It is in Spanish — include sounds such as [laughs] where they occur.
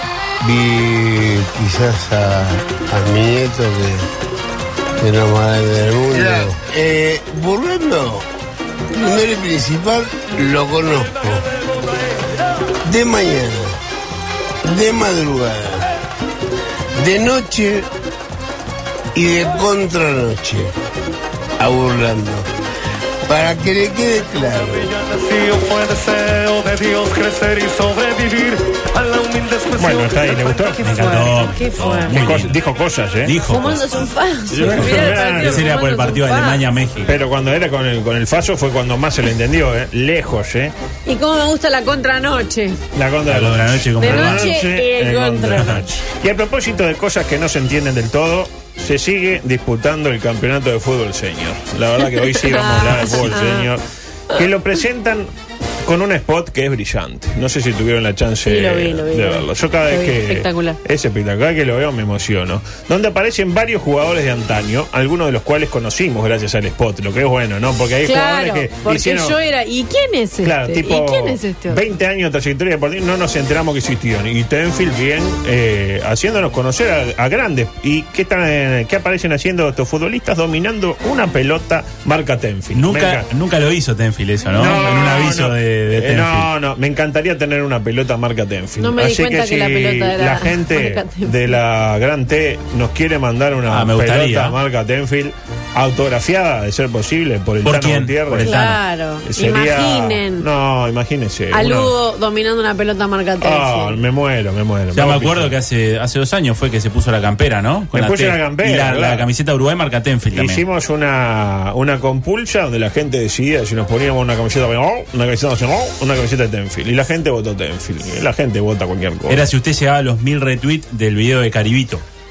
vi quizás a, a mi nieto que- que es lo más grande del mundo. Eh, Burlando, primero y principal, lo conozco. De mañana, de madrugada de noche y de contranoche a burlando. Para que le quede claro. fue deseo de Dios crecer y sobrevivir a la humilde expresión Bueno, está ahí, ¿le gustó? Me encantó. Qué fuerte. Muy Cos- lindo. dijo cosas, ¿eh? Dijo. Fumando es un [laughs] falso. Yo- Mira el partido, Ese era por el fumando partido es un falso. Alemania-México. Pero cuando era con el, con el fallo fue cuando más se lo entendió, ¿eh? Lejos, ¿eh? Y cómo me gusta la contranoche. La contra La de la noche con De Barbaro. noche. y en contra contra. noche. Y a propósito de cosas que no se entienden del todo, se sigue disputando el campeonato Ah, de fútbol senior. La verdad que hoy sí vamos a hablar de fútbol senior. Que lo presentan con un spot que es brillante. No sé si tuvieron la chance Sí, lo vi, lo vi, de lo vi. verlo. Yo cada Lo vez vi, que. espectacular. Es espectacular. Cada vez que lo veo me emociono. Donde aparecen varios jugadores de antaño, algunos de los cuales conocimos gracias al spot, lo que es bueno, ¿no? Porque hay Claro, jugadores que porque hicieron. yo era. ¿Y quién es este? Claro, tipo, ¿Y quién es este? otro? 20 años de trayectoria deportiva, no nos enteramos que existieron. Y Tenfield bien eh, haciéndonos conocer a, a grandes. ¿Y qué, tan, qué aparecen haciendo estos futbolistas dominando una pelota marca Tenfield? Me Nunca, encanta. nunca lo hizo Tenfield eso, ¿no? en un aviso no. de, de Eh, Tenfield. No, no, me encantaría tener una pelota marca Tenfield. No me di Así cuenta que, si que la pelota era la gente marca Tenfield. de la Gran T nos quiere mandar una Ah, me pelota gustaría. marca Tenfield autografiada, de ser posible, por el ¿Por Tano quién? Gutiérrez. Por el Tano. Claro, Eh, Sería- imaginen. No, imagínense. a uno- Lugo dominando una pelota marca Ah, Tenfield. me muero, me muero. Ya me hago acuerdo que pija. hace, hace dos años fue que se puso la campera, ¿no? Me puse T. la campera, Y la, la claro. camiseta Uruguay marca Tenfield también. Hicimos una, una compulsa donde la gente decidía si nos poníamos una camiseta oh, una camiseta nacional, oh, una camiseta de Tenfield. Y la gente votó Tenfield. La gente vota cualquier cosa. Era si usted llegaba a los mil retweets del video de Caribito.